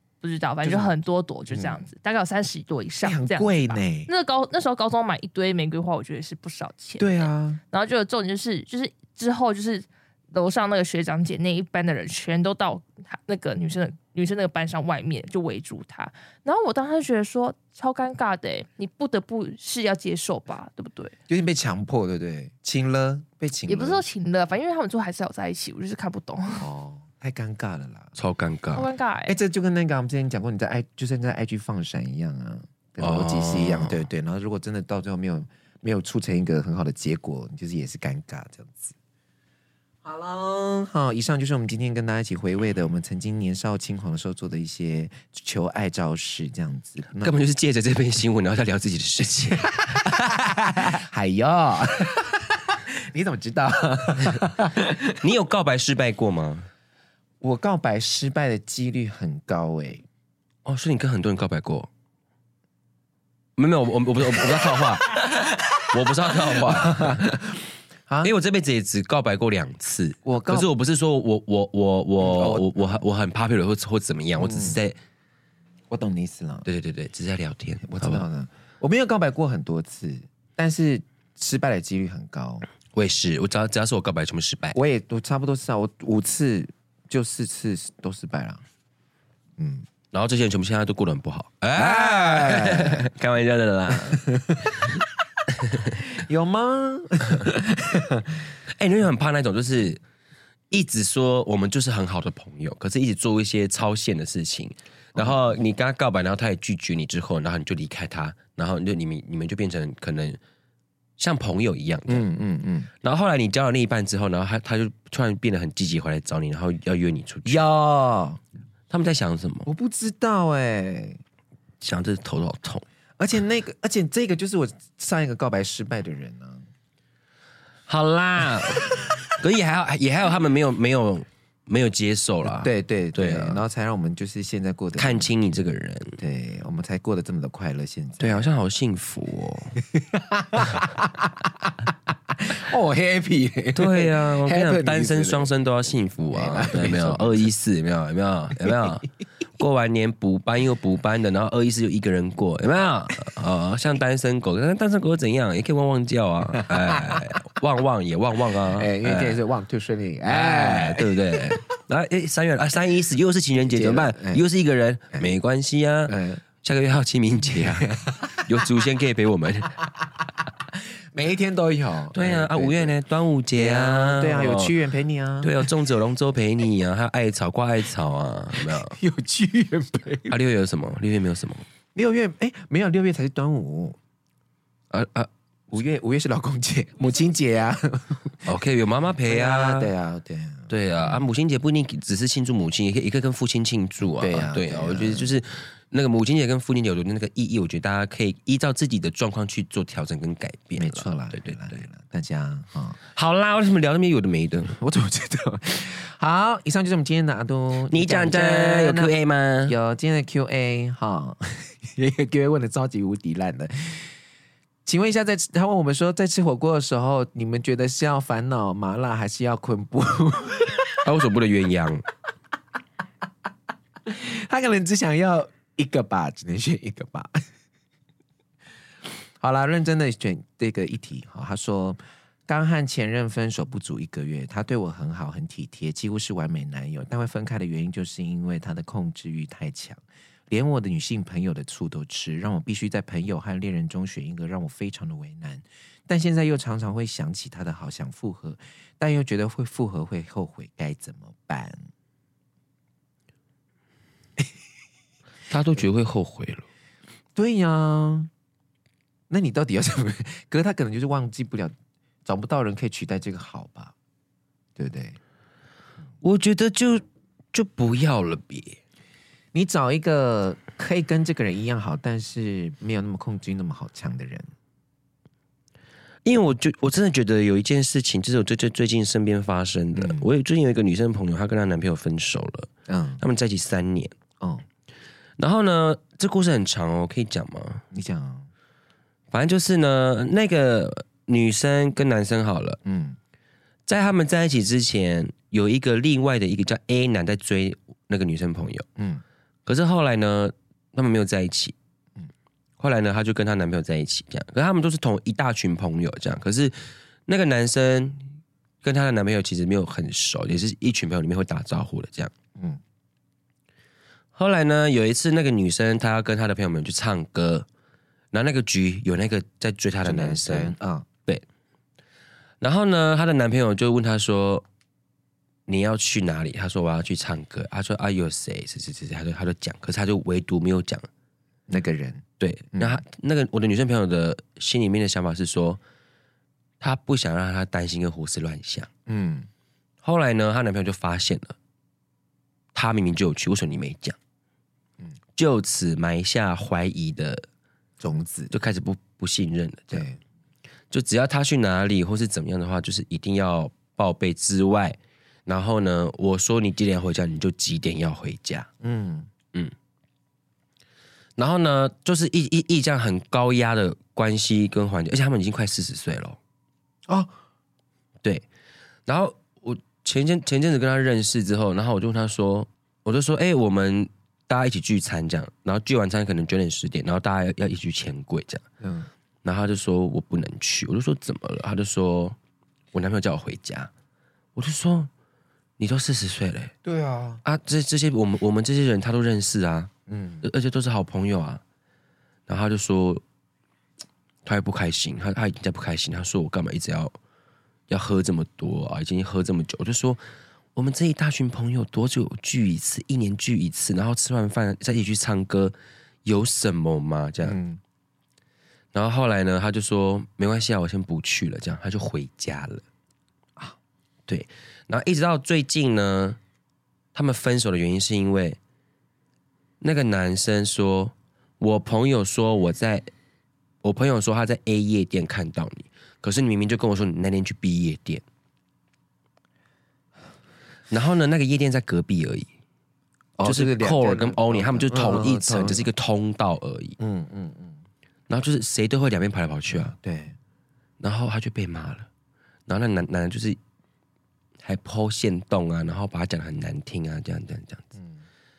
不知道，反正就很多朵，就这样子，大概有三十朵以上哎，很这样子吧贵呢。那个高那时候高中买一堆玫瑰花，我觉得是不少钱。对啊，然后就有重点就是，就是之后就是楼上那个学长姐那一班的人，全都到他那个女生的女生那个班上外面就围住他。然后我当时就觉得说超尴尬的、欸，你不得不是要接受吧，对不对？有点被强迫，对不对？请了，被请了，也不是说情了，反正因为他们最后还是有在一起，我就是看不懂，哦，太尴尬了啦。超尴好尬。尴尬哎、哎，这就跟那个我们之前讲过，你在 i 就是你在 IG 放闪一样啊，跟逻辑是一样，哦对对。然后如果真的到最后没有没有促成一个很好的结果，你就是也是尴尬这样子。好喽，好，以上就是我们今天跟大家一起回味的我们曾经年少轻狂的时候做的一些求爱招式，这样子。那根本就是借着这篇新闻，然后再聊自己的 事情。海哟， 你怎么知道？ 你有告白失败过吗？我告白失败的几率很高欸诶、哦，所以你跟很多人告白过？没有没有，我我我不是我不我不要套 话，我不是要套话。啊因为我这辈子也只告白过两次，我告可是我不是说我我我我哦嗯我我很我很 popular 或或怎么样，我只是在我懂你意思了，对对对对，只是在聊天，我知好不好道了。我没有告白过很多次，但是失败的几率很高。我也是，我只要只要是我告白全部失败，我也都差不多是啊，我五次就四次都失败了。然后这些人全部现在都过得很不好。哎，哎， 开玩笑的啦。有吗？哎、你会很怕那种就是一直说我们就是很好的朋友，可是一直做一些超限的事情，然后你跟他告白，然后他也拒绝你之后，然后你就离开他，然后你就你们你们就变成可能像朋友一样。嗯嗯嗯，然后后来你交了另一半之后，然后他他就突然变得很积极回来找你，然后要约你出去。有，他们在想什么？我不知道哎、想这头都好痛。而且那个，而且这个就是我上一个告白失败的人啊。好啦，可也还好，也还好，他们没有没有没有接受啦。，对对对，对啊然后才让我们就是现在过得看清你这个人。对，我们才过得这么的快乐。现在对，啊好像好幸福哦。哦，happy， 对呀、啊，我跟你 Happy 讲，单身双生都要幸福啊，对有没有？二一四有没有？有没有？有没 有？过完年补班又补班的，然后二一四就一个人过，有没有？啊、像单身狗，但单身狗又怎样？也可以旺旺叫 啊，哎，旺旺也旺旺啊，哎，因为这也是 one two 顺利，哎哎，，对不对？然后哎，三月啊，三一四又是情人节，怎么哎办？又是一个人，没关系啊，嗯，下个月还有清明节 啊，有祖先可以陪我们。每一天都有。哎对啊，哎啊，五月呢，端午节啊，对啊，有哦屈原陪你啊， 对哦，粽子有龙舟陪你啊，还有艾草挂艾草啊，有 没有？有屈原陪。啊，六月有什么？六月没有什么。六月哎，没有六月才是端午，啊啊五月五月是劳工 节、母亲节啊。 ，OK，有哦妈妈陪啊，对啊，对啊，对啊，啊，母亲节不一定只是庆祝母亲，也可以也可以跟父亲庆祝啊。对啊对对啊啊，我觉得就是那个母亲节跟父亲节，我觉得那个意义，我觉得大家可以依照自己的状况去做调整跟改变。没错啦，对对对。啦，大家啊，好啦，为什么聊那么有的没的？我怎么知道？好，以上就是我们今天的阿都，你讲真有那 QA 吗？有今天的 Q&A 哈， 有一个 Q&A 问的超级无敌烂的。请问一下在，吃他问我们说，在吃火锅的时候，你们觉得是要烦恼麻辣，还是要昆布？啊，为什么不能鸳鸯？ 他可能只想要一个吧，只能选一个吧。 好啦，认真的选这个议题。好，他说刚和前任分手不足一个月，他对我很好，很体贴，几乎是完美男友。但会分开的原因，就是因为他的控制欲太强，连我的女性朋友的醋都吃，让我必须在朋友和恋人中选一个，让我非常的为难。但现在又常常会想起他的好，想复合，但又觉得会复合会后悔，该怎么办？大家都觉得会后悔了。对呀、那你到底要怎么？可是他可能就是忘记不了，找不到人可以取代这个好吧，对不对？我觉得就就不要了，别。你找一个可以跟这个人一样好，但是没有那么控制欲那么好强的人，因为我就我真的觉得有一件事情，就是我最最最近身边发生的。我有最近有一个女生朋友，她跟她男朋友分手了，嗯他们在一起三年。哦，然后呢，这故事很长哦，可以讲吗？你讲啊，反正就是呢，那个女生跟男生好了，嗯在他们在一起之前，有一个另外的一个叫 A 男在追那个女生朋友，嗯可是后来呢，他们没有在一起。后来呢，她就跟她男朋友在一起，这样。可是他们都是同一大群朋友这样。可是那个男生跟她的男朋友其实没有很熟，也是一群朋友里面会打招呼的这样。嗯后来呢，有一次那个女生她要跟她的朋友们去唱歌，然后那个局有那个在追她的男生，啊，然后呢，她的男朋友就问她说：“你要去哪里？”她说：“我要去唱歌。”她说：“啊，有谁？谁谁谁谁？”她就她就讲，可是她就唯独没有讲。那个人，对，嗯那她那个我的女生朋友的心里面的想法是说，她不想让她担心跟胡思乱想。嗯后来呢，她男朋友就发现了，她明明就有去，为什么你没讲？嗯就此埋下怀疑的，种子，就开始不不信任了。这样，对，就只要她去哪里或是怎么样的话，就是一定要报备之外，然后呢，我说你几点要回家，你就几点要回家。嗯然后呢，就是一一一这样很高压的关系跟环境，而且他们已经快四十岁了哦。哦，对，然后我前阵前阵子跟他认识之后，然后我就问他说，我就说，哎、我们大家一起聚餐这样，然后聚完餐可能九点十点，然后大家要一起去钱柜这样，嗯然后他就说我不能去，我就说怎么了？他就说我男朋友叫我回家，我就说你都四十岁了欸、对啊，啊，这这些我们我们这些人他都认识啊，嗯而而且都是好朋友啊，然后他就说他也不开心，他他已经在不开心，他说我干嘛一直要要喝这么多啊，已经喝这么久，我就说我们这一大群朋友多久聚一次，一年聚一次，然后吃完饭再一起去唱歌，有什么嘛这样？嗯然后后来呢，他就说没关系啊，我先不去了，这样他就回家了啊。对，然后一直到最近呢，他们分手的原因是因为那个男生说，我朋友说我在，我朋友说他在 A 夜店看到你，可是你明明就跟我说你那天去 B 夜店，然后呢，那个夜店在隔壁而已。哦就这个是两 Core 个跟人 Oni 他们就嗯是嗯同一嗯层，同只是一个通道而已。嗯嗯嗯，然后就是谁都会两边跑来跑去啊。对，然后他就被骂了，然后那男男的就是还剖线洞啊，然后把他讲的很难听啊，这样这样这样子，